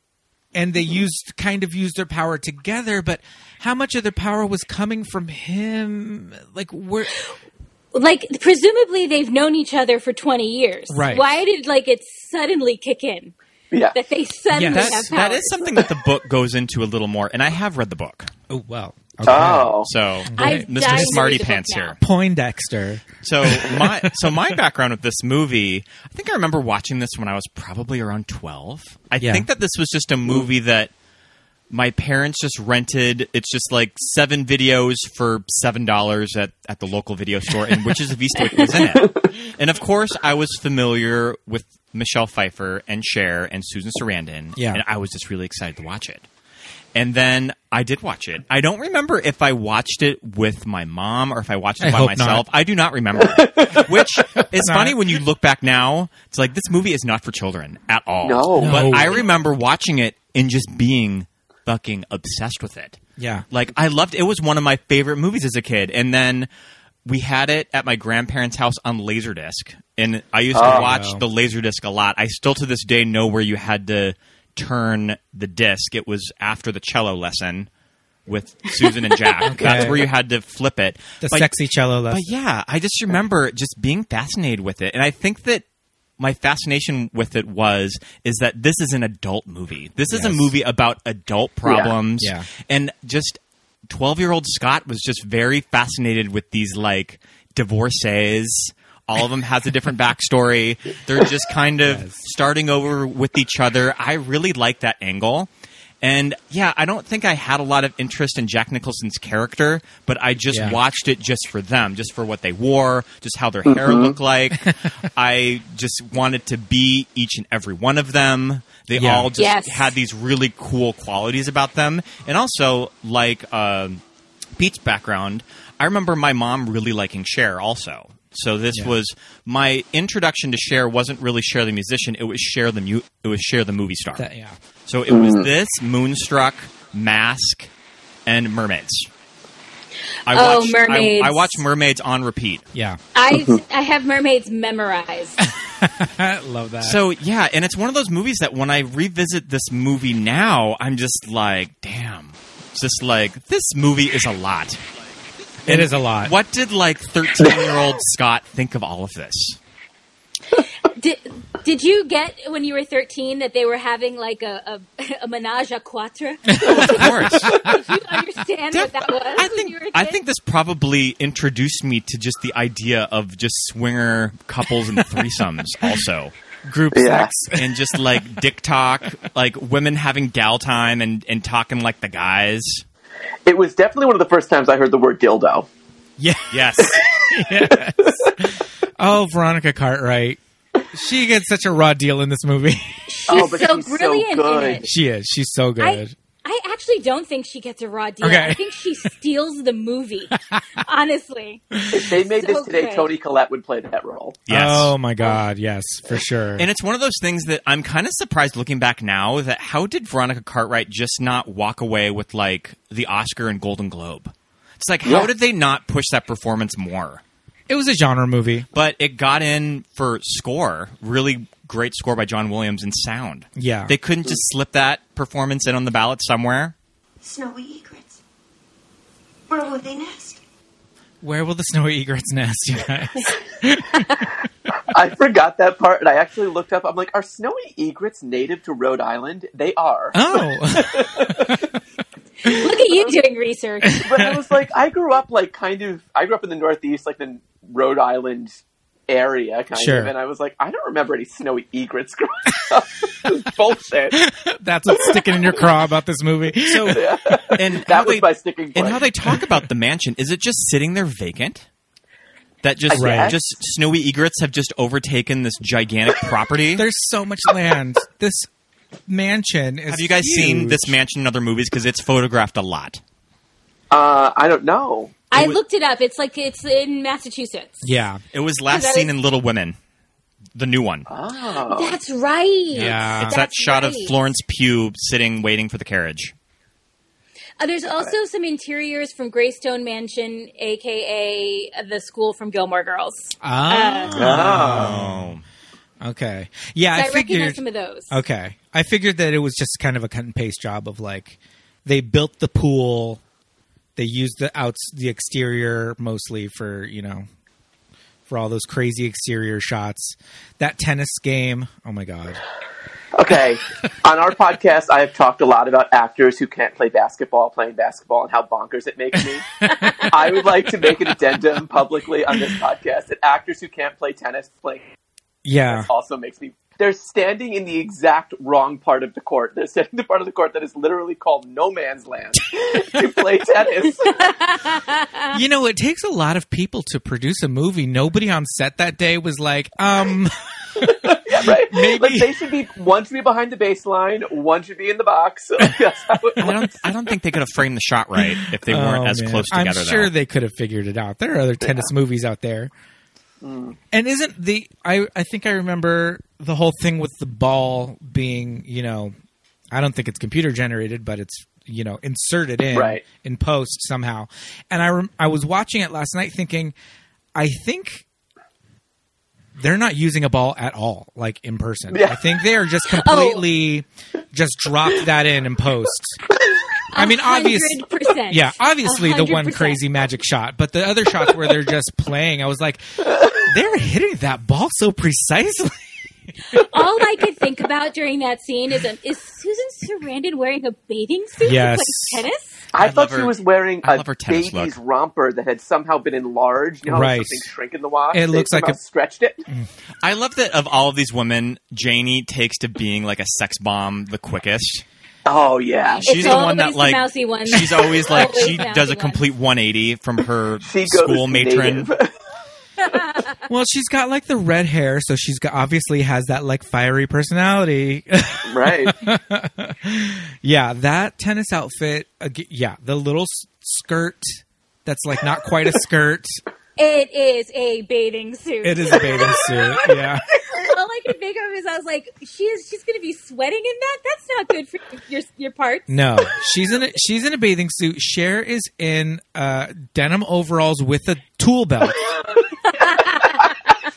and they used kind of used their power together but how much of their power was coming from him like where like presumably they've known each other for 20 years Right. why did like it suddenly kick in Yeah. that they Yes. suddenly have That's, power that is something that the book goes into a little more, and I have read the book. Oh well. Okay. Oh. So, I've died Mr. to Smarty read the book Pants now. here. Poindexter. So my so my background with this movie, I think I remember watching this when I was probably around twelve. I Yeah. think that this was just a movie that my parents just rented. It's just like seven videos for seven dollars at, at the local video store, and Witches of Eastwick was in it. And of course, I was familiar with Michelle Pfeiffer and Cher and Susan Sarandon, Yeah. and I was just really excited to watch it. And then I did watch it. I don't remember if I watched it with my mom or if I watched it I by hope not. myself. I do not remember. Which is funny when you look back now. It's like this movie is not for children at all. No. No. But I remember watching it and just being fucking obsessed with it. Yeah. Like I loved it was one of my favorite movies as a kid. And then we had it at my grandparents' house on Laserdisc. And I used to watch Wow. the Laserdisc a lot. I still to this day know where you had to turn the disc. It was after the cello lesson with Susan and Jack. That's where you had to flip it. The But- sexy cello but lesson. yeah, I just remember just being fascinated with it, and I think that my fascination with it was is that this is an adult movie. This is a Yes. movie about adult problems, Yeah. and just twelve year old Scott was just very fascinated with these like divorces. All of them has a different backstory. They're just kind of starting over with each other. I really like that angle. And yeah, I don't think I had a lot of interest in Jack Nicholson's character, but I just Yeah. watched watched it just for them, just for what they wore, just how their hair looked like. I just wanted to be each and every one of them. They Yeah. all just Yes. had these really cool qualities about them. And also, like um Pete's background, I remember my mom really liking Cher also. So this was my introduction to Cher wasn't really Cher the musician, it was Cher the mu- it was Cher the movie star. That- yeah. So it was this Moonstruck, Mask, and Mermaids. I Oh, watched, Mermaids. I, I watched Mermaids on repeat. Yeah. I, I have mermaids memorized I love that. So yeah, and it's one of those movies that when I revisit this movie now, I'm just like, damn. It's just like this movie is a lot. it is a lot. What did like 13 year old Scott think of all of this? did, did you get when you were 13 that they were having like a, a, a menage a quatre did Of course. you understand what that was I when you think were a I kid? think this probably introduced me to just the idea of just swinger couples and threesomes also. Group Yeah. sex. and just like dick talk, like women having gal time and, and talking like the guys. It was definitely one of the first times I heard the word dildo. Yeah. Yes. Oh, Veronica Cartwright. She gets such a raw deal in this movie. oh, but so she's brilliant in so good. it. she is. She's so good. I actually don't think she gets a raw deal. Okay. I think she steals the movie. honestly, If they made So this today, good. Tony Collette would play that role. yes. Oh my god, yes, for sure. And it's one of those things that I'm kind of surprised looking back now that how did Veronica Cartwright just not walk away with like the Oscar and Golden Globe? It's like, how Yeah. did they not push that performance more? it was a genre movie. But it got in for score, really great score by John Williams and sound. Yeah. They couldn't just slip that performance in on the ballot somewhere. Snowy egrets. Where will they nest? Where will the snowy egrets nest, you guys? I forgot that part, and I actually looked up. I'm like, are snowy egrets native to Rhode Island? They are. Oh. look at you doing research. But I was like, I grew up like kind of. I grew up in the Northeast, like the Rhode Island area, kind Sure. of, and I was like, I don't remember any snowy egrets growing up. this is bullshit. That's what's sticking in your craw about this movie. So And how That was they- my sticking point. And how they talk about the mansion is it just sitting there vacant? That just I guess. just snowy egrets have just overtaken this gigantic property. there's so much land. This mansion is have you guys seen huge. this mansion in other movies because it's photographed a lot? uh, I don't know. I looked it up. It's like it's in Massachusetts. Yeah. It was last that seen is- in Little Women, the new one. Oh, That's right. Yeah. it's that That's shot of right. Florence Pugh sitting waiting for the carriage. Uh, there's also some interiors from Greystone Mansion, aka the school from Gilmore Girls. Ah. Oh, okay. Yeah, So Uh, I, I figured recognize some of those. Okay. I figured that it was just kind of a cut and paste job of like they built the pool, they used the outs the exterior mostly for, you know, for all those crazy exterior shots. That tennis game. Oh my god. Okay. On our podcast, I have talked a lot about actors who can't play basketball playing basketball and how bonkers it makes me. I would like to make an addendum publicly on this podcast that actors who can't play tennis playing Yeah. also makes me. They're standing in the exact wrong part of the court. They're standing in the part of the court that is literally called no man's land to play tennis. You know, it takes a lot of people to produce a movie. Nobody on set that day was like, um, Right? Maybe. Like they should be one should be behind the baseline, one should be in the box. That's how it I don't. I don't think they could have framed the shot right if they weren't oh, as man. close I'm together. sure though. they could have figured it out. There are other tennis movies out there. Mm. And isn't the I I think I remember the whole thing with the ball being, you know, I don't think it's computer generated, but it's you know inserted in Right. in post somehow. And I rem- I was watching it last night thinking I think they're not using a ball at all like in person. Yeah. Oh. I think they are just completely just dropped that in in post. I mean obviously 100%. yeah, obviously the one 100%. crazy magic shot, but the other shots where they're just playing, I was like, they're hitting that ball so precisely. All I could think about during that scene is is Susan Sarandon wearing a bathing suit Yes. to play tennis? I, I thought love she her- was wearing I a love her tennis baby's romper that had somehow been enlarged. You know, how Right. something shrink in the wash. It They looks like somehow a- Mm. stretched it. I love that of all of these women, Janie takes to being like a sex bomb the quickest. Oh yeah, She's the one that always the like mousy one. she's always like Always she the does a mousy one. complete 180 from her she goes school matron. native. Well, she's got like the red hair, so she's got, obviously has that like fiery personality. right? yeah, that tennis outfit. ag- Yeah, the little s- skirt that's like not quite a skirt. It is a bathing suit. It is a bathing suit. Yeah. All I could think of is I was like, she is she's going to be sweating in that. That's not good for your your part. No, she's in a she's in a bathing suit. Cher is in uh, denim overalls with a tool belt.